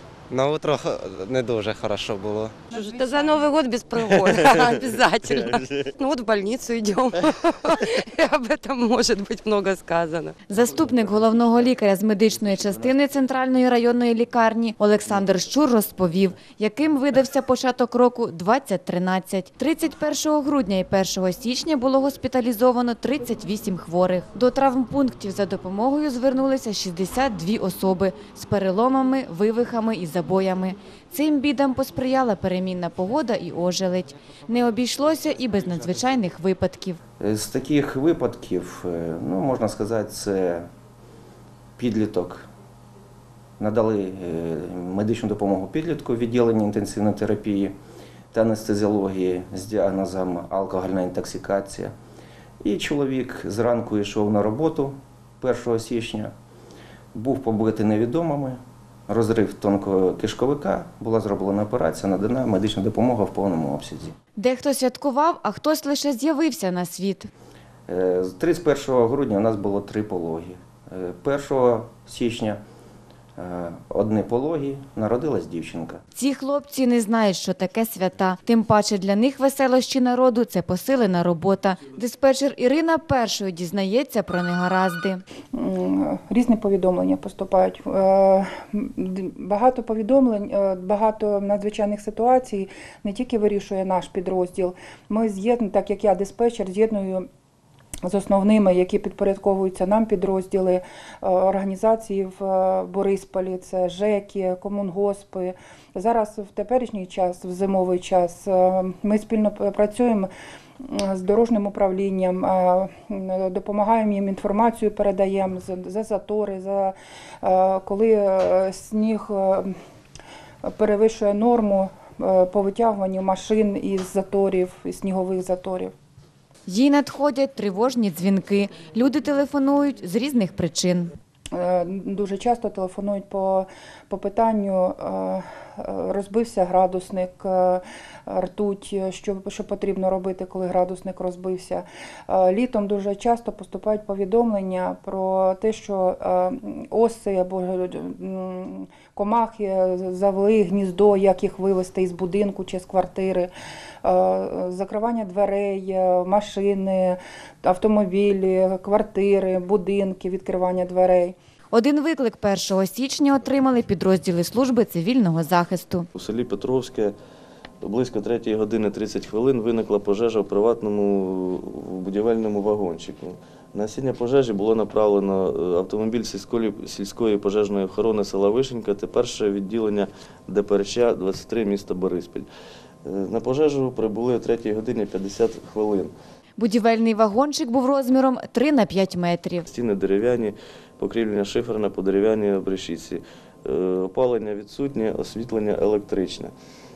Ну, На утро е, не дуже хорошо було. Та за новий год без пригод, обязательно. Ну вот в больницу идем. Об этом может быть много сказано. Заступник головного лікаря з медичної частини центральної районної лікарні Олександр Щур розповів, яким видався початок року 2013. 31 грудня і 1 січня було госпіталізовано 38 хворих. До травмпунктів за допомогою звернулися 62 особи з переломами, вивихами і заболіваннями забоями. Цим бідам посприяла перемінна погода і ожеледь. Не обійшлося і без надзвичайних випадків. З таких випадків, е, ну, можна сказати, це підліток. Надали е, медичну допомогу підлітку в відділенні інтенсивної терапії та анестезіології з діагнозом алкогольна інтоксикація. І чоловік зранку йшов на роботу 1 січня, був побитий невідомими, розрив тонкого кишковика, була зроблена операція, надана медична допомога в повному обсязі. Дехто святкував, а хтось лише з'явився на світ. Е, З 31 грудня у нас було три пологи. Е, 1 січня е, одні пологи, народилась дівчинка. Ці хлопці не знають, що таке свята. Тим паче для них веселощі народу це посилена робота. Диспетчер Ірина першою дізнається про негаразди. Різні повідомлення поступають. Е, Багато повідомлень, е, багато надзвичайних ситуацій не тільки вирішує наш підрозділ. Ми з'єднуємо, так як я диспетчер, з'єдную з основними, які підпорядковуються нам підрозділи е, організації в е, Борисполі, це ЖЕКи, комунгоспи. Зараз в теперішній час, в зимовий час, е, ми спільно працюємо з дорожнім управлінням, допомагаємо їм інформацію, передаємо за, за затори, за коли сніг перевищує норму по витягуванню машин із заторів, із снігових заторів. Їй надходять тривожні дзвінки. Люди телефонують з різних причин. Е, Дуже часто телефонують по, по питанню, е, розбився градусник, е, ртуть, що, що потрібно робити, коли градусник розбився. Е, Літом дуже часто поступають повідомлення про те, що е, оси або комахи завели гніздо, як їх вивезти із будинку чи з квартири, Е, закривання дверей, е, машини, автомобілі, квартири, будинки, відкривання дверей. Один виклик 1 січня отримали підрозділи служби цивільного захисту. У селі Петровське близько 3 години 30 хвилин виникла пожежа в приватному будівельному вагончику. На гасіння пожежі було направлено е, автомобіль сільської, сільської пожежної охорони села Вишенька та перше відділення ДПРЧ 23 міста Бориспіль. Е, На пожежу прибули о 3 годині 50 хвилин. Будівельний вагончик був розміром 3 на 5 метрів. Стіни дерев'яні, покрівлення шиферне по дерев'яній обрешітці. Е, Опалення відсутнє, освітлення електричне.